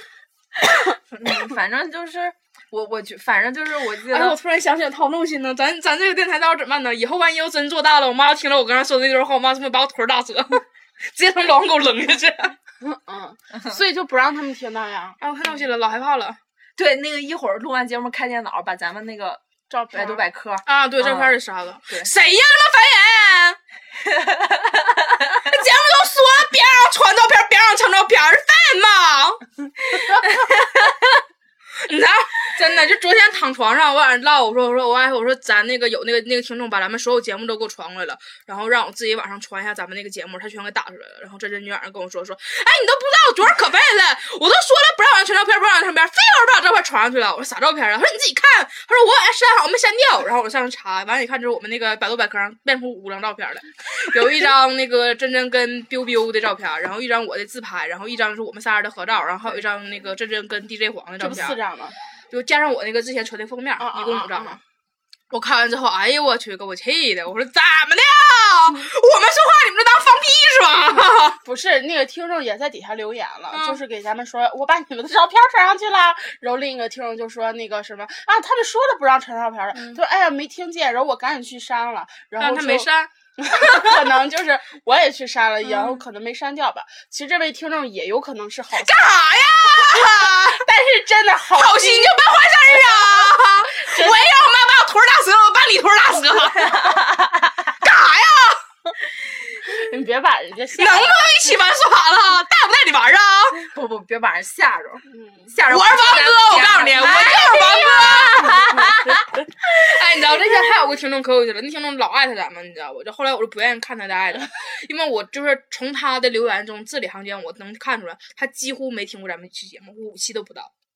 嗯反正就是我，我觉，反正就是我记哎，我得，突然想起来，好闹心呢。咱咱这个电台到时候怎么办呢？以后万一要真做大了，我妈要听了我刚才说的那段话，我妈是不是把我腿儿打折， 直接从楼上给我扔下去？嗯，所以就不让他们听到呀。哎，我太闹心了，老害怕了对那个一会儿录完节目开电脑，把咱们那个照片百儿度百科，啊！对，照啊片儿给删了。对谁呀？那么烦 人！节目都说了，别让我传照片儿，别让我传照片儿，烦吗？ 你知道，真的，就昨天躺床上，我晚上唠，我说，我说，我哎，我说咱那个有那个那个听众把咱们所有节目都给我传过来了，然后让我自己晚上传一下咱们那个节目，他全给打出来了。然后这真女晚上跟我说说，哎，你都不知道我昨儿可背了，我都说了不让我传照片，不让我传照片，非要把我照片传上去了。我说啥照片啊？他说你自己看。他说我晚上删好没删掉。然后我上去查，完了一看，这是我们那个百度百科上变出五张照片了，有一张那个真真跟 biu biu 的照片，然后一张我的自拍，然后一张是我们仨人的合照，然后还有一张那个真真跟 DJ 黄的这照不片。四张吗？就加上我那个之前存的封面，啊一共啊五张啊嘛。我看完之后，哎呦我去，给我气的！我说怎么嗯的？我们说话你们就当放屁是吧？不是，那个听众也在底下留言了，嗯就是给咱们说，我把你们的照片传上去啦。然后另一个听众就说那个什么啊，他们说了不让传照片儿的，他说哎呀没听见，然后我赶紧去删了，然嗯但后他没就删， 可能就是我也去删了，然后可能没删掉吧。其实这位听众也有可能是好心，干啥呀？ 但是真的好好心就办坏事儿啊！我也让我妈把我腿儿打折，我把你腿儿 打折，干啥呀？你别把人家吓能不能一起玩耍了？带不带你玩儿啊？不不，别把人吓着，嗯吓着我哎是王哥，我告诉你，我就是王哥。哎，你知道那天还有个听众可有趣了，那听众老艾特咱们，你知道不？就后来我就不愿意看他的艾特，因为我就是从他的留言中字里行间我能看出来，他几乎没听过咱们一期节目，五期都不到。